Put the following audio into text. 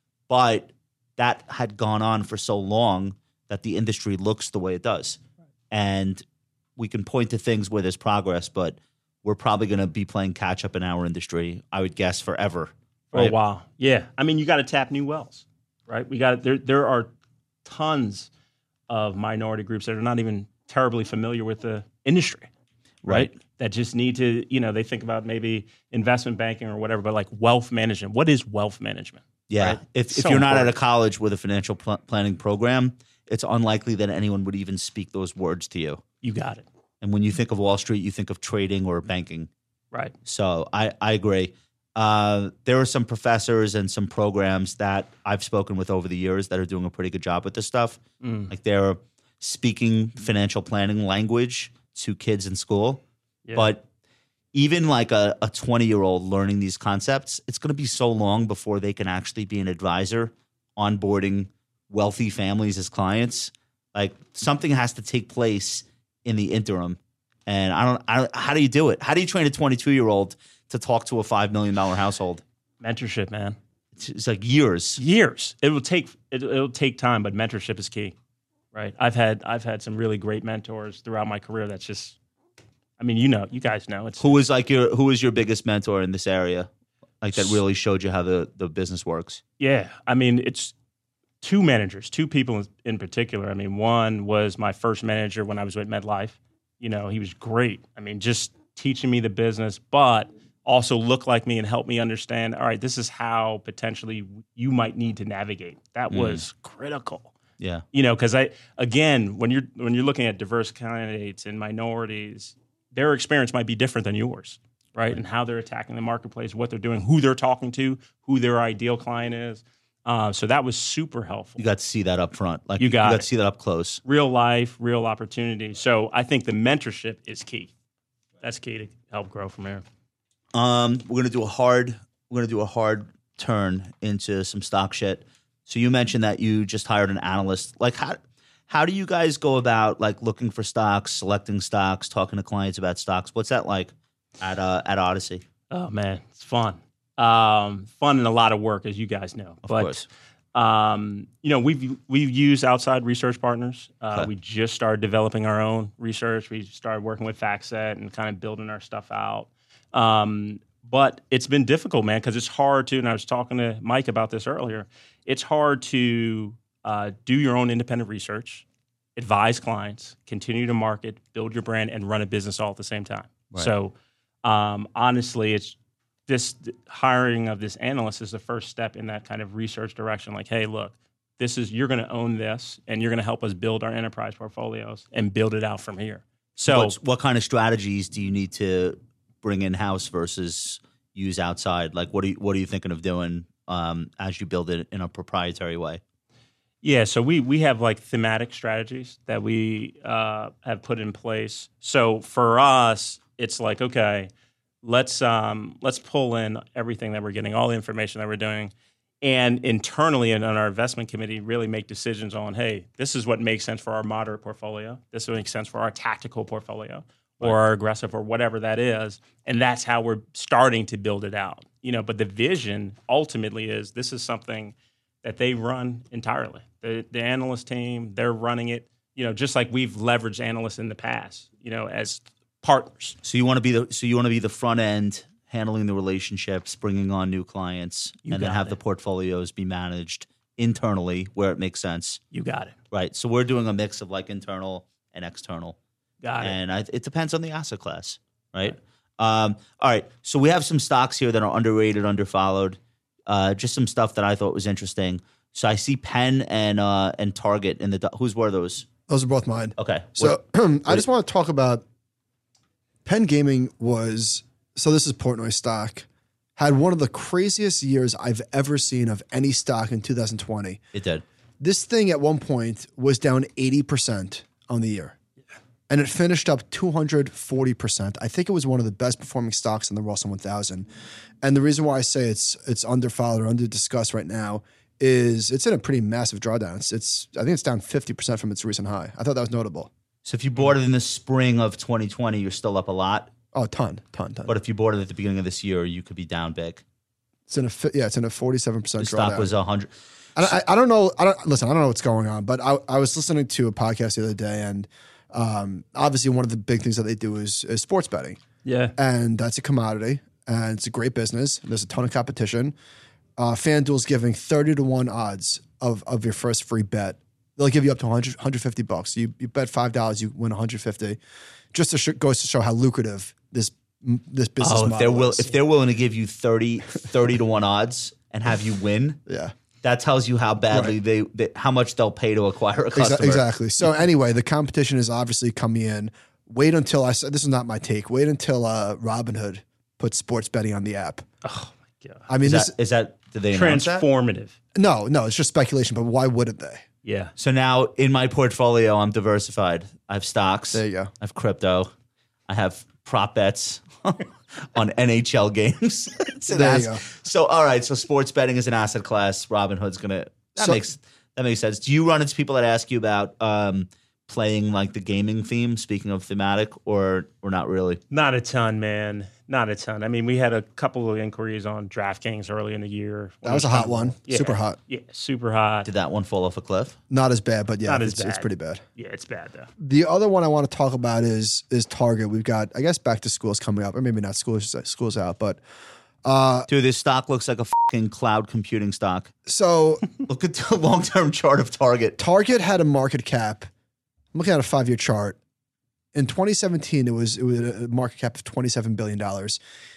But that had gone on for so long that the industry looks the way it does. And we can point to things where there's progress, but we're probably going to be playing catch up in our industry, I would guess, forever. for Right. a while. Yeah, I mean, you got to tap new wells, right? We got there. There are tons of minority groups that are not even terribly familiar with the industry, right? That just need to, you know, they think about maybe investment banking or whatever, but like wealth management. What is wealth management? Yeah. Right. If, if So you're not at important. a college with a financial pl- planning program, it's unlikely that anyone would even speak those words to you. You got it, And when you think of Wall Street, you think of trading or banking. right? So I, I agree. Uh, there are some professors and some programs that I've spoken with over the years that are doing a pretty good job with this stuff. Mm, Like they're speaking financial planning language to kids in school. yeah. But even like a, a 20 year old learning these concepts, it's going to be so long before they can actually be an advisor onboarding wealthy families as clients. Like something has to take place in the interim. And I don't, I don't how do you do it? How do you train a 22 year old to talk to a $5 million household? mentorship, man. It's, it's like years. years. It will take it, it'll take time, but mentorship is key, right? I've had I've had some really great mentors throughout my career. That's just, I mean, you know, you guys know it's Who was like your, who was your biggest mentor in this area? Like that really showed you how the, the business works. yeah. I mean, it's two managers, two people in, in particular. I mean, one was my first manager when I was with MedLife. You know, he was great. I mean, just teaching me the business, but also look like me and help me understand. All right, this is how potentially you might need to navigate. That Mm. was critical. Yeah. you know because i again when you're when you're looking at diverse candidates and minorities their experience might be different than yours right and how they're attacking the marketplace what they're doing who they're talking to who their ideal client is uh, so that was super helpful You got to see that up front. Like You got you it. got to see that up close. real life real opportunity so i think the mentorship is key that's key to help grow from there Um, we're gonna do a hard we're gonna do a hard turn into some stock shit. So you mentioned that you just hired an analyst. Like how how do you guys go about like looking for stocks, selecting stocks, talking to clients about stocks? What's that like at uh, at Odyssey? oh man it's fun um, fun and a lot of work as you guys know Of but course. Um, you know, we've we've used outside research partners. Uh, Okay. We just started developing our own research. We started working with FactSet and kind of building our stuff out. Um, but it's been difficult, man, because it's hard to. And I was talking to Mike about this earlier. It's hard to uh, do your own independent research, advise clients, continue to market, build your brand, and run a business all at the same time. Right. So, um, honestly, it's this th- hiring of this analyst is the first step in that kind of research direction. Like, hey, look, this is you're going to own this, and you're going to help us build our enterprise portfolios and build it out from here. So, What's- what kind of strategies do you need to bring in house versus use outside? Like what are you what are you thinking of doing um, as you build it in a proprietary way? Yeah, so we we have like thematic strategies that we uh, have put in place. So for us, it's like okay, let's um, let's pull in everything that we're getting, all the information that we're doing, and internally and on our investment committee, really make decisions on hey, this is what makes sense for our moderate portfolio. This is what makes sense for our tactical portfolio. or are aggressive or whatever that is. And that's how we're starting to build it out. You know, but the vision ultimately is this is something that they run entirely. The, the analyst team, they're running it, you know, just like we've leveraged analysts in the past, you know, as partners. So you want to be the so you want to be the front end handling the relationships, bringing on new clients, You and then got have it. the portfolios be managed internally where it makes sense. You got it. Right. So we're doing a mix of like internal and external, Got it. and I, it depends on the asset class. Right. Um, all right. So we have some stocks here that are underrated, underfollowed. Uh, just some stuff that I thought was interesting. So I see Penn and uh, and Target in the do- whose were those? Those are both mine. Okay. So I what- just want to talk about Penn Gaming was so this is Portnoy stock had one of the craziest years I've ever seen of any stock in 2020. it did. This thing at one point was down 80% on the year. And it finished up 240%. I think it was one of the best performing stocks in the Russell 1000. And the reason why I say it's it's underfollowed or underdiscussed right now is it's in a pretty massive drawdown. It's, it's I think it's down 50% from its recent high. I thought that was notable. So if you bought it in the spring of 2020, you're still up a lot. Oh, ton, ton, ton. But if you bought it at the beginning of this year, you could be down big. it's in a fi- yeah, it's in a forty-seven The percent stock drawdown. was a hundred. And I, I don't know. I don't listen. I don't know what's going on, but I, I was listening to a podcast the other day, and um, obviously one of the big things that they do is, is sports betting, yeah. and that's a commodity, and it's a great business. There's a ton of competition. Uh, FanDuel's giving thirty to one odds of of your first free bet. They'll give you up to 100, 150 bucks. You you bet five dollars, you win one hundred fifty. Just to sh- goes to show how lucrative this this business Oh, if model they're will is. if they're willing to give you 30, 30 to one odds and have you win, yeah. that tells you how badly they, they how much they'll pay to acquire a Exa- customer. Exactly. So anyway, the competition is obviously coming in. Wait until I said this is not my take. Wait until uh, Robinhood puts sports betting on the app. Oh my god. I mean, Is this, that, is that did they announce that? Transformative. no, no, it's just speculation. But why wouldn't they? Yeah. So now in my portfolio, I'm diversified. I have stocks. There you go. I have crypto. I have prop bets on NHL games. It's an There ass- you go. So all right, so sports betting is an asset class. Robinhood's gonna that So- makes that makes sense. Do you run into people that ask you about um, playing like the gaming theme? Speaking of thematic, or or not really? Not a ton, man. Not a ton. I mean, we had a couple of inquiries on DraftKings early in the year. That was a hot one. Yeah. Super hot. Yeah, super hot. Did that one fall off a cliff? Not as bad, but yeah, Not as it's, it's bad. pretty bad. Yeah, it's bad though. The other one I want to talk about is is Target. We've got, I guess, back to school is coming up, or maybe not school is- school's out, but uh, Dude, this stock looks like a fucking cloud computing stock. so Look at the long term chart of Target. Target had a market cap. I'm looking at a five year chart. In 2017, it was it was a market cap of 27 billion dollars.